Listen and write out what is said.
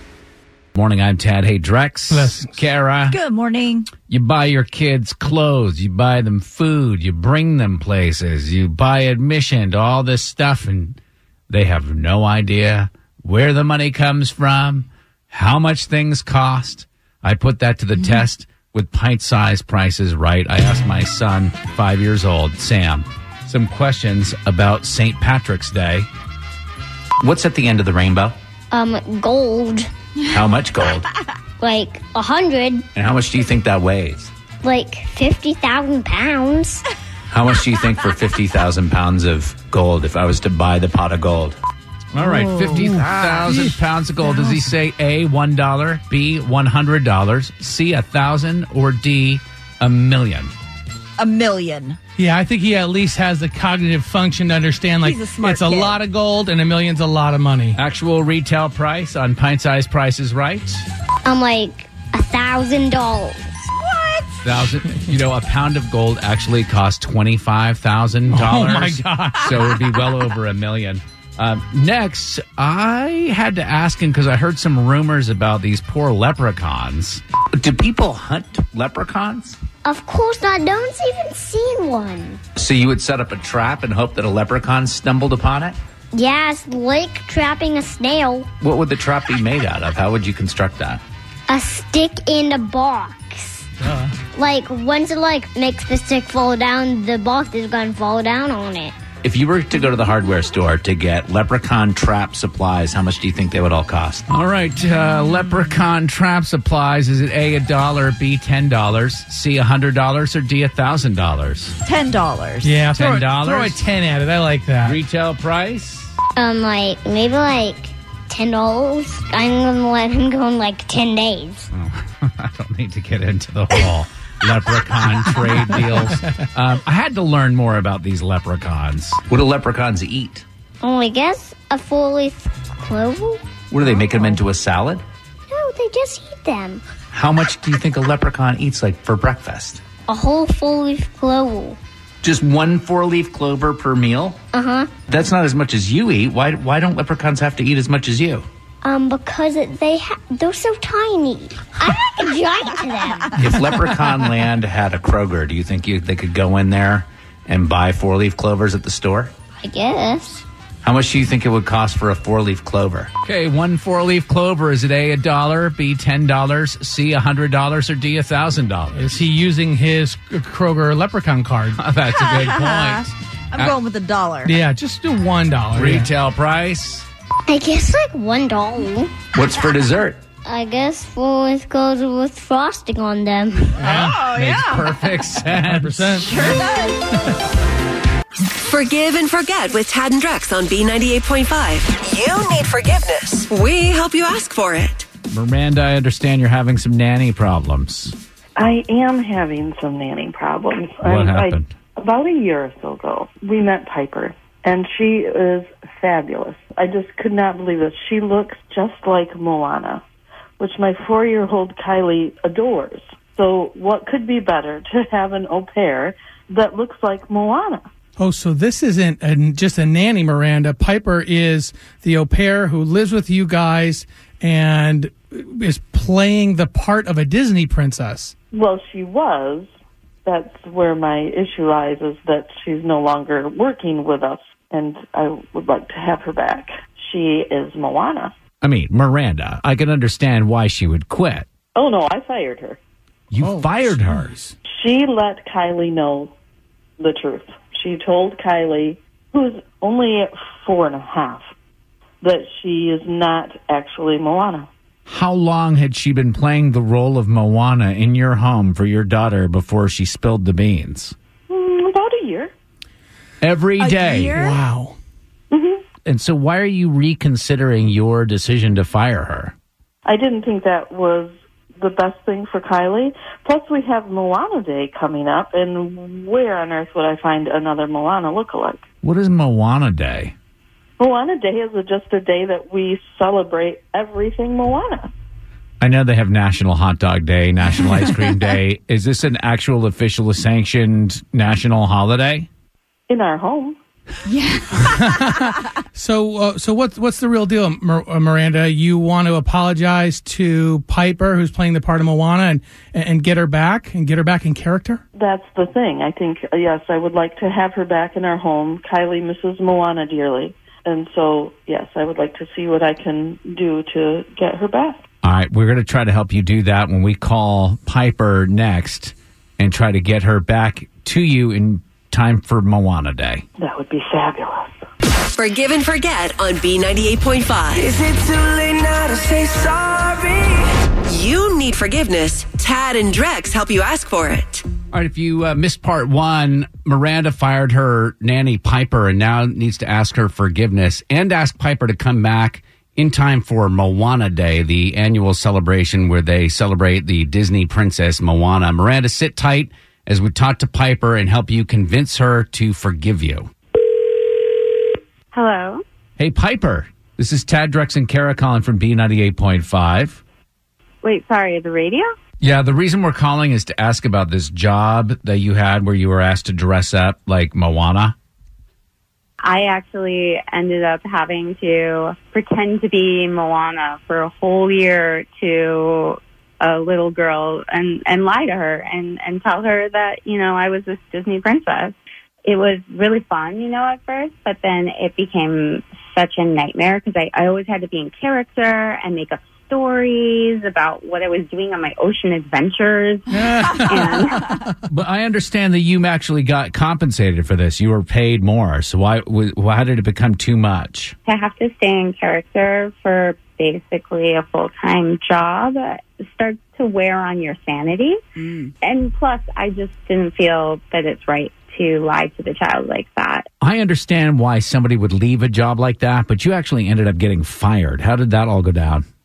Morning, I'm Tad. Hey, Drex. Kara. Good morning. You buy your kids clothes. You buy them food. You bring them places. You buy admission to all this stuff, and they have no idea where the money comes from, how much things cost. I put that to Mm-hmm. the test with pint sized prices right. I asked my son, five years old, Sam, some questions about St. Patrick's Day. What's at the end of the rainbow? um, gold, How much gold? like a hundred, And how much do you think that weighs? like fifty thousand pounds. How much do you think for 50,000 pounds of gold if I was to buy the pot of gold? All right, 50,000 pounds of gold. Does he say A, $1, B, $100, C, 1,000, or D, a million? A million. Yeah, I think he at least has the cognitive function to understand like He's a smart it's a kid. lot of gold and a million's a lot of money. Actual retail price on pint size prices, right? I'm like a thousand dollars. Thousand. You know, a pound of gold actually costs $25,000. Oh my god. so it would be well over a million. Um, next, I had to ask him because I heard some rumors about these poor leprechauns. Do people hunt leprechauns? Of course, I don't even see one. So you would set up a trap and hope that a leprechaun stumbled upon it? Yes, like trapping a snail, What would the trap be made out of? How would you construct that? a stick in a box. Like once it like makes the stick fall down, the box is gonna fall down on it. If you were to go to the hardware store to get leprechaun trap supplies, how much do you think they would all cost? All right, uh, leprechaun trap supplies is it A, a dollar, B, $10, C, $100, or D, $1,000? Ten dollars. Yeah, throw a- $10? Throw a 10 at it. I like that. Retail price? Um, like maybe like ten dollars. I'm gonna let him go in like ten days. I don't need to get into the whole leprechaun trade deals. Um, I had to learn more about these leprechauns. What do leprechauns eat? Oh, I guess a four-leaf clover. What do they make them into a salad? No, they just eat them. How much do you think a leprechaun eats, like for breakfast? A whole full leaf clover. Just one four-leaf clover per meal. Uh Uh-huh. huh. That's not as much as you eat. Why? Why don't leprechauns have to eat as much as you? Um, because it, they ha- they're so tiny. I'm like a giant to them. If Leprechaun Land had a Kroger, do you think you, they could go in there and buy four-leaf clovers at the store? I guess. How much do you think it would cost for a four leaf clover? Okay, one four leaf clover is it A, a dollar, B, $10, C, $100, or D, $1,000? Is he using his Kroger leprechaun card? That's a good point. I'm going with a dollar. yeah, just do one dollar. yeah. Retail price. I guess like one dollar. What's for dessert? I guess full leaf goes with frosting on them. Oh yeah. Perfect sense. Forgive and forget with Tad and Drex on B98.5. You need forgiveness. We help you ask for it. Miranda, I understand you're having some nanny problems. I am having some nanny problems. What happened? about a year or so ago, we met Piper, and she is fabulous. I just could not believe this. She looks just like Moana, which my four-year-old Kylie adores. So, what could be better to have an au pair that looks like Moana? Oh, so this isn't a, just a nanny, Miranda. Piper is the au pair who lives with you guys and is playing the part of a Disney princess. Well, she was. That's where my issue lies is that she's no longer working with us, and I would like to have her back. She is Moana. I mean, Miranda, I can understand why she would quit. Oh no, I fired her. You Oh, fired her. She let Kylie know the truth. She told Kylie, who's only four and a half, that she is not actually Moana. How long had she been playing the role of Moana in your home for your daughter before she spilled the beans? Mm, about a year. Every day. A year? Mm-hmm. Wow. And so, why are you reconsidering your decision to fire her? I didn't think that was the best thing for Kylie. Plus, we have Moana Day coming up, and where on earth would I find another Moana lookalike? What is Moana Day? Moana Day is just a day that we celebrate everything Moana. I know they have National Hot Dog Day, National Ice Cream Day. Is this an actual official sanctioned national holiday? In our home, So, uh, so what's what's the real deal, Mir- uh, Miranda? You want to apologize to Piper, who's playing the part of Moana, and and get her back, and get her back in character. That's the thing. I think, uh, yes, I would like to have her back in our home. Kylie misses Moana dearly. And so, yes, I would like to see what I can do to get her back. All right, we're going to try to help you do that when we call Piper next and try to get her back to you in time for Moana Day. That would be fabulous. Forgive and Forget on B98.5. Is it too late now to say sorry? You need forgiveness. Tad and Drex help you ask for it. All right, if you uh, missed part one, Miranda fired her nanny Piper and now needs to ask her forgiveness and ask Piper to come back in time for Moana Day, the annual celebration where they celebrate the Disney princess Moana. Miranda, sit tight as we talk to Piper and help you convince her to forgive you. Hello. Hey, Piper. This is Tad Drex and Kara calling from B98.5. Wait, sorry, the radio? Yeah, the reason we're calling is to ask about this job that you had where you were asked to dress up like Moana. I actually ended up having to pretend to be Moana for a whole year to a little girl and, and lie to her and, and tell her that, you know, I was this Disney princess. It was really fun, you know, at first, but then it became such a nightmare because I, I always had to be in character and make up stories about what I was doing on my ocean adventures. and But I understand that you actually got compensated for this. You were paid more. So why wh- why did it become too much? to have to stay in character for basically a full time job starts to wear on your sanity. And plus, I just didn't feel that it's right to lie to the child like that. I understand why somebody would leave a job like that, but you actually ended up getting fired. How did that all go down?